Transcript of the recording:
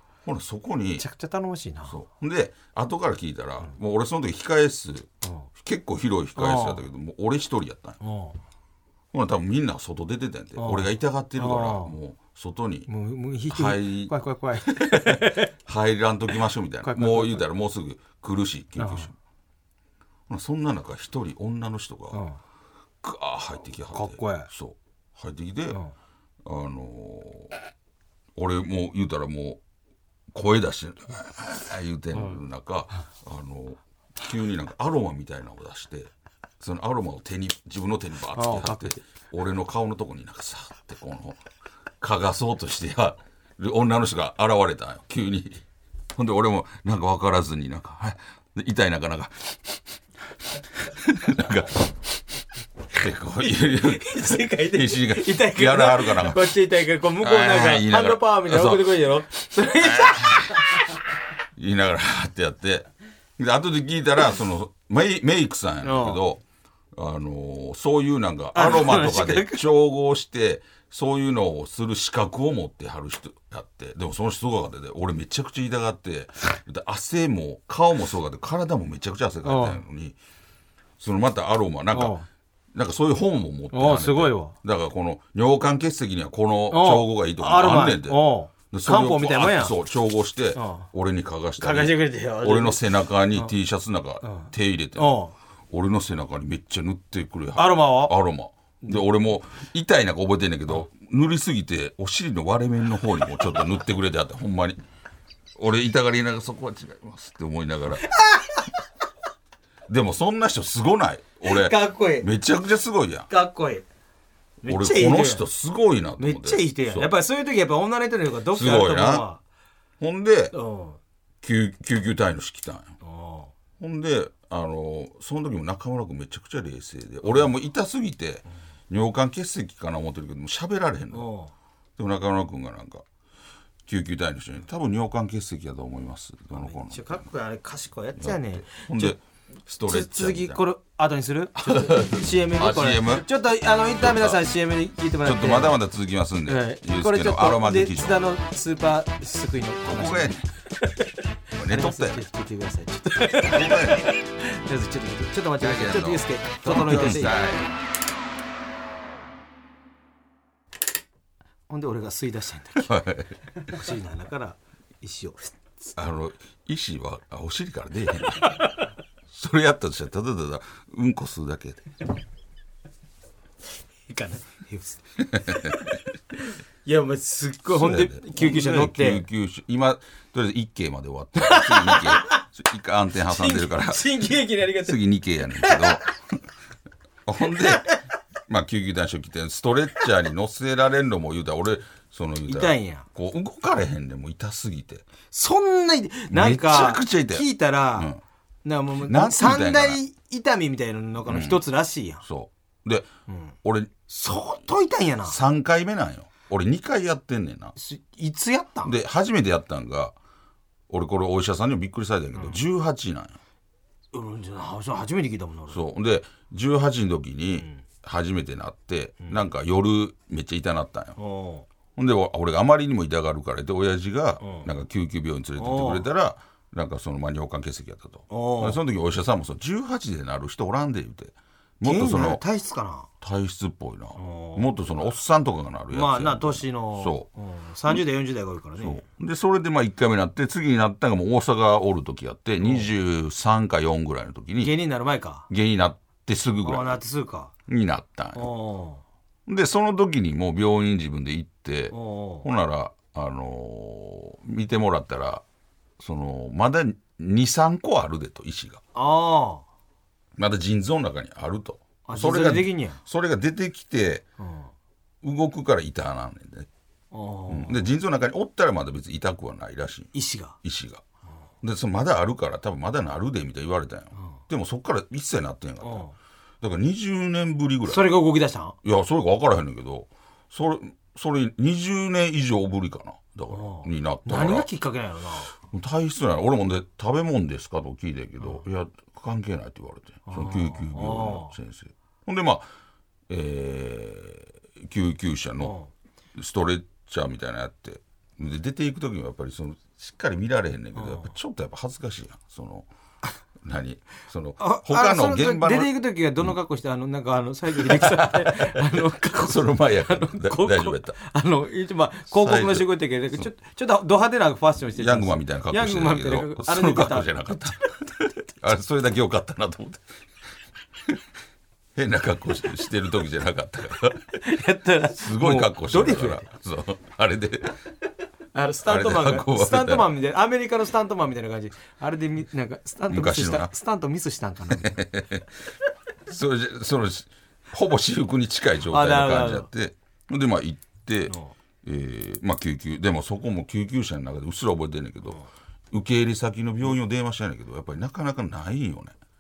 ほらそこにめちゃくちゃ頼もしいなそうで後から聞いたら、もう俺その時控え室、結構広い控え室だったけど、もう俺一人やったんようんもほら多分みんな外出てたんやて、俺が痛がってるから、もう外にうもう引き、はい怖い怖い怖い入らんときましょうみたいな怖い怖いもう言うたらもうすぐ苦しい救急車ほなそんな中一人女の人うんがガー入ってきはってかっこええそう入ってきて、んあのー俺もう言うたらもう声出して言うてん中、あのー急になんかアロマみたいなのを出してそのアロマを手に自分の手にバーッて貼って俺の顔のとこになんかさーってこの嗅がそうとしてやる女の人が現れたんよ急にほんで俺もなんか分からずになんかはいで痛い中なんかなんかってこういう。世界で痛いから痛いからやらはるからなこっち痛いからこう向こうなんあー言いかハながらンドパワーみたいなの送ってこいやろそれ言いながらってやってで後で聞いたらそのメイメイクさんやねんけど、あのーそういうなんかアロマとかあの資で調合してそういうのをする資格を持ってはる人やってでもその人すごかったで俺めちゃくちゃ痛がってで汗も顔もそうかって体もめちゃくちゃ汗かいてたのにそのまたアロマなんうか。なんかそういう本も持ってはんねんおうてすごいわだからこの尿管結石にはこの調合がいいとかあんねんてアロマおうでそれを漢方みたいなもんやんそう調合してん俺に嗅がした嗅りがしてくれてよ俺の背中に T シャツなんか手入れてうん俺の背中にめっちゃ塗ってくれはるアロマをアロマで俺も痛いなんか覚えてんねんけど塗りすぎてお尻の割れ面の方にもちょっと塗ってくれてあって ほんまに俺痛がりながらそこは違いますって思いながらでもそんな人すごない俺かっこいいめちゃくちゃすごいやんかっこいいめっ俺ちゃいい人やんこの人すごいなと思めってっちゃいい人やんそうやっぱりそういう時やっぱ女の人の方がどっかあると思うわほんでうん救救急隊の士来たんようんほんであのその時も中村君めちゃくちゃ冷静で俺はもう痛すぎて尿管結石かな思ってるけどもう喋られへんのようんでも中村君がなんか救急隊の人に「多分尿管結石やと思います」どの子のめっちゃかっこいいあれ賢いやっちゃねほんでストレッつチャ続ーみたいきなこれ後にする CM あこれ CM ちょっとあの一旦皆さん CM に聞いてもらちっょってとまだまだ続きますんで、はいゆうこれすけちょっのアロとマで劇津場田のスーパーすくいの話これ寝とったやんちょっと聞いてくださいちょっと とりあえずちょっとちょっと待ってくださいちょっとゆうすけ整えて てほんで俺が吸い出したいんだっけはいお尻の穴から石をあの意思はあお尻から出えへんそれやったとしたらただただうんこするだけでいかないいやお前すっごいほんでそうやで救急車乗っほんてで救急車今とりあえず1系まで終わって次2系1 案点挟んでるから新喜劇のやり方次2系やねんけど ほんでまあ救急隊の人来てストレッチャーに乗せられんのも言うたら俺その言うた痛らいんやこう動かれへんねんもう痛すぎてそんなになんかめちゃくちゃ痛い聞いたら、なんかもうなんて言ったん三やろな大痛みみたいなのの一つらしいやん、そうで、俺相当痛いんやな3回目なんよ俺2回やってんねんなすいつやったんで初めてやったんが俺これお医者さんにもびっくりされたんやけど、18なんやうんじゃあそれ初めて聞いたもんな俺そうで18の時に初めてなって、なんか夜めっちゃ痛なったんよ、おほんでお俺があまりにも痛がるからで親父がなんか救急病院連れてってくれたら、なんかその、まあ、尿管結石やったとおうでその時お医者さんもそう18でなる人おらんで言うてもうっとそえーなの体質かな体質っぽいなもっとそのおっさんとかがなるやつやまあな年の、そうん30代40代が多いからねでそれでまあ1回目になって次になったのがもう大阪おる時やって23か4ぐらいの時に芸人になる前か下痢になってすぐぐああらなってするかいになったんおよおでその時にもう病院自分で行ってうおうほなら、あのー見てもらったらそのまだ23個あるでと石があまだ腎臓の中にあるとあそれ腎が臓できんねやそれが出てきてあうん動くから痛なんねんね、おううんで腎臓の中におったらまだ別に痛くはないらしい意志が石が。でそのまだあるから多分まだなるでみたいに言われたんよ、でもそっから一切なってへんかったよ、だから20年ぶりぐらいそれが動き出したんいやそれが分からへんねんけどそれそれ20年以上ぶりかなだからになったから何がきっかけなんやろな体質なの俺もね食べ物ですかと聞いたんやけど、いや関係ないって言われてその救急病の先生ほんでまあ、えー救急車のストレッチャーみたいなのやってで出ていく時もやっぱりそのしっかり見られへんねんけどやっぱちょっとやっぱ恥ずかしいやんその何その他の現場あそ出ていのく時はどの格好して、あのなんかあの西城秀樹さん ってあの格好その前やからだ大こう丈夫やったあの一応まあ広告の仕事やけどちょっとちょっとド派手なファッションしてたヤングマンみたいな格好してヤングマたンみけたいな格好あどそれので出格た好じゃなかったあれそれだけ良かったなと思って変な格好してしてる時じゃなかったからやったらすごい格好してたもうドリかフやらでそうあれであのスタントマンあれで運がばれたスタントマンみたいなアメリカのスタントマンみたいな感じあれでみなんかスタントミスし昔のたなスタントミスしたんかなみたいなそれじゃそのほぼ私服に近い状態の感じやってでまあ行って、えーまあ、救急でもそこも救急車の中でうっすら覚えてんねんけど、受け入れ先の病院を電話したんやけどやっぱりなかなかないんよね